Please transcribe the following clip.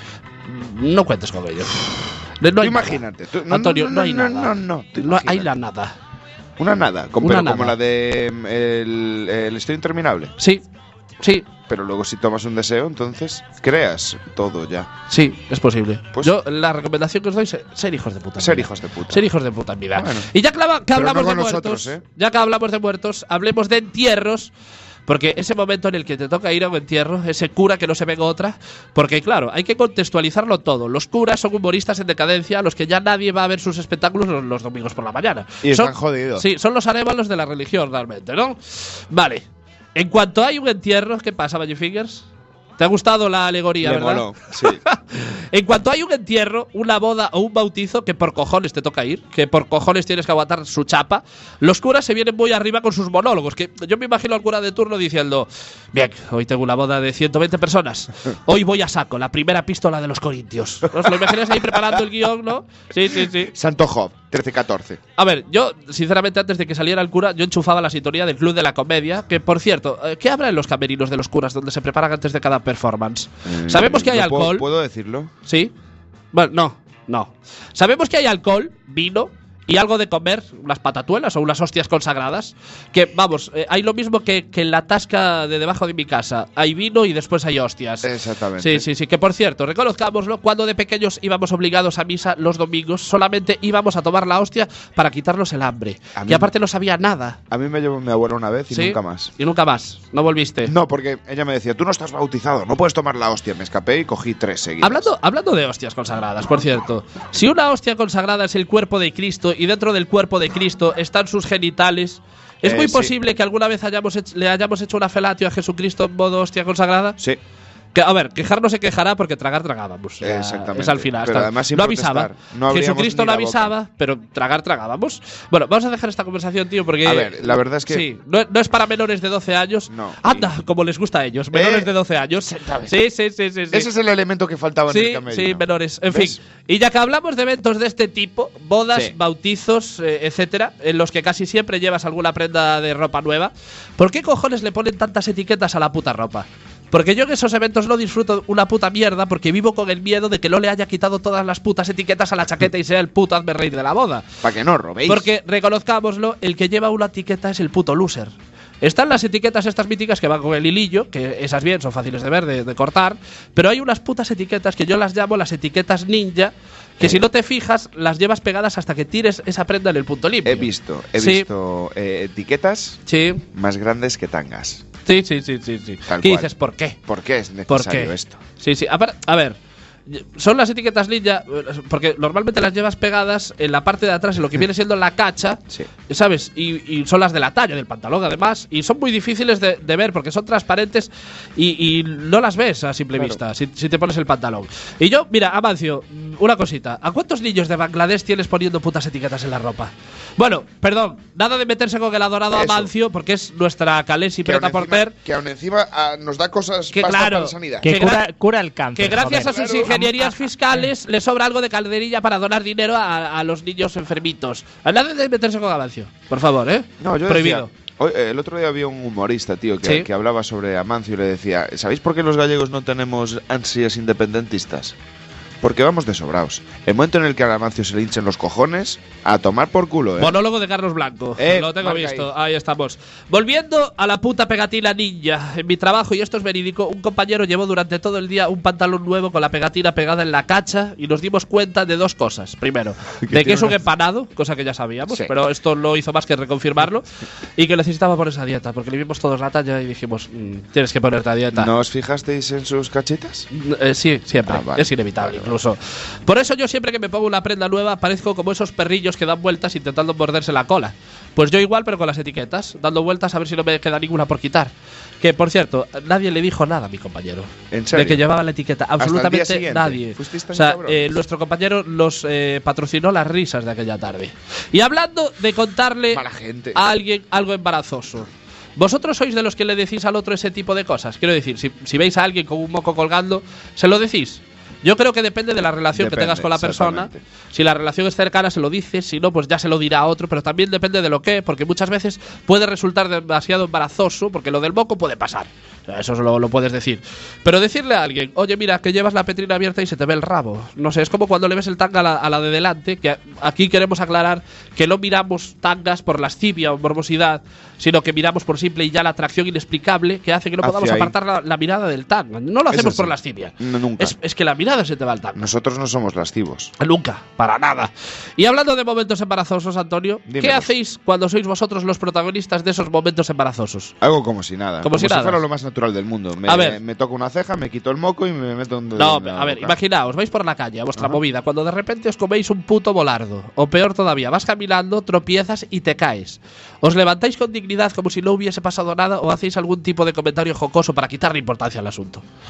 No cuentes con ello. No Tú hay nada. imagínate. tú- Antonio, no hay no, No, nada. no, tú No hay imagínate. la nada. Una nada, como, Una pero como nada. la de mm, el, el Estoy Interminable. Sí, sí, Pero luego si tomas un deseo, entonces creas todo ya. sí, es posible. Pues- Yo la recomendación que os doy es ser hijos de puta. en Ser vida. hijos de puta. Ser hijos de puta en vida. Bueno. Y ya clava- que Pero hablamos no de con muertos, nosotros, ¿eh? ya que hablamos de muertos, hablemos de entierros. Porque ese momento en el que te toca ir a un entierro, ese cura que no se venga otra, porque claro, hay que contextualizarlo todo. Los curas son humoristas en decadencia, a los que ya nadie va a ver sus espectáculos los, los domingos por la mañana. Y Son- están jodidos. Sí, son los arévalos de la religión realmente, ¿no? Vale. En cuanto hay un entierro, ¿qué pasa, Fingers? ¿Te ha gustado la alegoría, Le verdad? moló, sí. En cuanto hay un entierro, una boda o un bautizo, que por cojones te toca ir, que por cojones tienes que aguantar su chapa, los curas se vienen muy arriba con sus monólogos. Que yo me imagino al cura de turno diciendo: Bien, hoy tengo una boda de 120 personas. Hoy voy a saco, la primera epístola de los corintios. ¿Os lo imagináis ahí preparando el guión, no? Sí, sí, sí. Santo Job. 13-14. A ver, yo, sinceramente, antes de que saliera el cura, yo enchufaba la sintonía del Club de la Comedia, que por cierto, eh, ¿qué habrá en los camerinos de los curas donde se preparan antes de cada performance? Sabemos que hay ¿Yo Mm, puedo- alcohol, ¿Puedo decirlo? ¿sí? Bueno, no, no. Sabemos que hay alcohol, vino y algo de comer, unas patatuelas o unas hostias consagradas, que vamos, eh, hay lo mismo que, que en la tasca de debajo de mi casa. Hay vino y después hay hostias. Exactamente. Sí, sí, sí. Que por cierto, reconozcámoslo, cuando de pequeños íbamos obligados a misa los domingos, solamente íbamos a tomar la hostia para quitarnos el hambre. A mí- Que aparte no sabía nada. A mí me llevó mi abuela una vez y ¿sí? nunca más. Y nunca más. No volviste. No, porque ella me decía, tú no estás bautizado, no puedes tomar la hostia. Me escapé y cogí tres seguidas. Hablando, hablando de hostias consagradas, por cierto, si una hostia consagrada es el cuerpo de Cristo y dentro del cuerpo de Cristo están sus genitales, ¿es Eh, muy sí. posible que alguna vez hayamos hech- le hayamos hecho una felatio a Jesucristo en modo hostia consagrada? Sí. Que, a ver, quejar no se quejará porque tragar tragábamos. O sea, Exactamente. Es al final. Pero está- además sin no avisaba. protestar. No abríamos Jesucristo ni no la boca. avisaba, pero tragar tragábamos. Bueno, vamos a dejar esta conversación, tío, porque. A ver, la verdad es que- Sí, no, no es para menores de 12 años. No. Anda, como les gusta a ellos. Menores Eh, de 12 años. Sí, sí, sí, sí. sí. Ese es el elemento que faltaba en Sí, el camerino. sí, menores. En ¿Ves? fin, y ya que hablamos de eventos de este tipo, bodas, Sí. bautizos, eh, etcétera, en los que casi siempre llevas alguna prenda de ropa nueva, ¿por qué cojones le ponen tantas etiquetas a la puta ropa? Porque yo en esos eventos no disfruto una puta mierda porque vivo con el miedo de que no le haya quitado todas las putas etiquetas a la chaqueta y sea el puto hazme reír de la boda. Para que no robéis. Porque reconozcámoslo, el que lleva una etiqueta es el puto loser. Están las etiquetas estas míticas que van con el hilillo, que esas bien son fáciles de ver, de, de cortar, pero hay unas putas etiquetas que yo las llamo las etiquetas ninja, que si no te fijas las llevas pegadas hasta que tires esa prenda en el punto limpio. He visto, he Sí. visto eh, etiquetas Sí, más grandes que tangas. sí, sí, sí, sí. sí. Tal ¿Qué cual. dices? ¿Por qué? ¿Por qué es ¿Por necesario qué? esto? Sí, sí. Apar- A ver, y- son las etiquetas ninja, eh, porque normalmente las llevas pegadas en la parte de atrás, en lo que viene siendo la cacha, Sí. ¿sabes? Y, y son las de la talla del pantalón, además, y son muy difíciles de, de ver porque son transparentes y, y no las ves a simple Claro. vista si, si te pones el pantalón. Y yo, mira, Amancio, mm, una cosita. ¿A cuántos niños de Bangladesh tienes poniendo putas etiquetas en la ropa? Bueno, perdón, nada de meterse con el adorado Eso. Amancio, porque es nuestra Calesi Que aún Preta encima, Porter. que aún encima, ah, nos da cosas Que pasta claro, para la sanidad. que Que cura, gra- cura el cáncer. Que gracias a joder. sus ingenierías fiscales le sobra algo de calderilla para donar dinero a, a los niños enfermitos. Nada de meterse con Amancio, por favor, ¿eh? No, yo Prohibido. decía- hoy- eh, el otro día había un humorista, tío, que, Sí. que hablaba sobre Amancio y le decía, ¿sabéis por qué los gallegos no tenemos ansias independentistas? Porque vamos de sobraos. El momento en el que a Amancio se le hinchen los cojones, a tomar por culo, ¿eh? Monólogo de Carlos Blanco. Eh, Lo tengo marca visto. Ahí. estamos. Volviendo a la puta pegatina ninja. En mi trabajo, y esto es verídico, un compañero llevó durante todo el día un pantalón nuevo con la pegatina pegada en la cacha y nos dimos cuenta de dos cosas. Primero, de que tiene es un una- empanado, cosa que ya sabíamos, Sí. pero esto no hizo más que reconfirmarlo, y que necesitaba ponerse a dieta, porque le vimos todos la talla y dijimos, "Mm, tienes que ponerte a dieta. ¿No os fijasteis en sus cachetas? Eh, sí, siempre. Ah, vale. es Vale, inevitable, vale. incluso. Por eso yo siempre que me pongo una prenda nueva parezco como esos perrillos que dan vueltas intentando morderse la cola. Pues yo igual, pero con las etiquetas, dando vueltas a ver si no me queda ninguna por quitar. Que, por cierto, nadie le dijo nada a mi compañero. ¿En serio? De que llevaba la etiqueta. el día Absolutamente siguiente. nadie. Fuisteis tan O sea, cabrones. eh, nuestro compañero los eh, patrocinó las risas de aquella tarde. Y hablando de contarle Mala gente. a alguien algo embarazoso. ¿Vosotros sois de los que le decís al otro ese tipo de cosas? Quiero decir, si, si veis a alguien con un moco colgando, ¿se lo decís? Yo creo que depende de la relación que Depende, tengas con la persona. exactamente. Si la relación es cercana, se lo dices. Si no, pues ya se lo dirá a otro. Pero también depende de lo que, porque muchas veces puede resultar demasiado embarazoso, porque lo del moco puede pasar. O sea, Eso lo, lo puedes decir. Pero decirle a alguien, oye, mira, que llevas la petrina abierta y se te ve el rabo. No sé, es como cuando le ves el tanga a la, a la de delante, que aquí queremos aclarar que no miramos tangas por lascivia o morbosidad, sino que miramos por simple y ya la atracción inexplicable que hace que no Hacia podamos ahí. apartar la, la mirada del tanga. No lo Es hacemos así. por lascivia. No, nunca. Es, es que la mirada se te va al tanga. Nosotros no somos lascivos. Nunca, para nada. Y hablando de momentos embarazosos, Antonio, ¿qué Dímelo. hacéis cuando sois vosotros los protagonistas de esos momentos embarazosos? Hago como si nada. Como si nada. fuera lo más natural del mundo. Me, A ver. me toco una ceja, me quito el moco y me meto un dedo No, en la a ver, boca. imaginaos, vais por la calle a vuestra movida, cuando de repente os coméis un puto volardo. O peor todavía, vas caminando, tropiezas y te caes. Os levantáis con dignidad como si no hubiese pasado nada o hacéis algún tipo de comentario jocoso para quitarle importancia al asunto.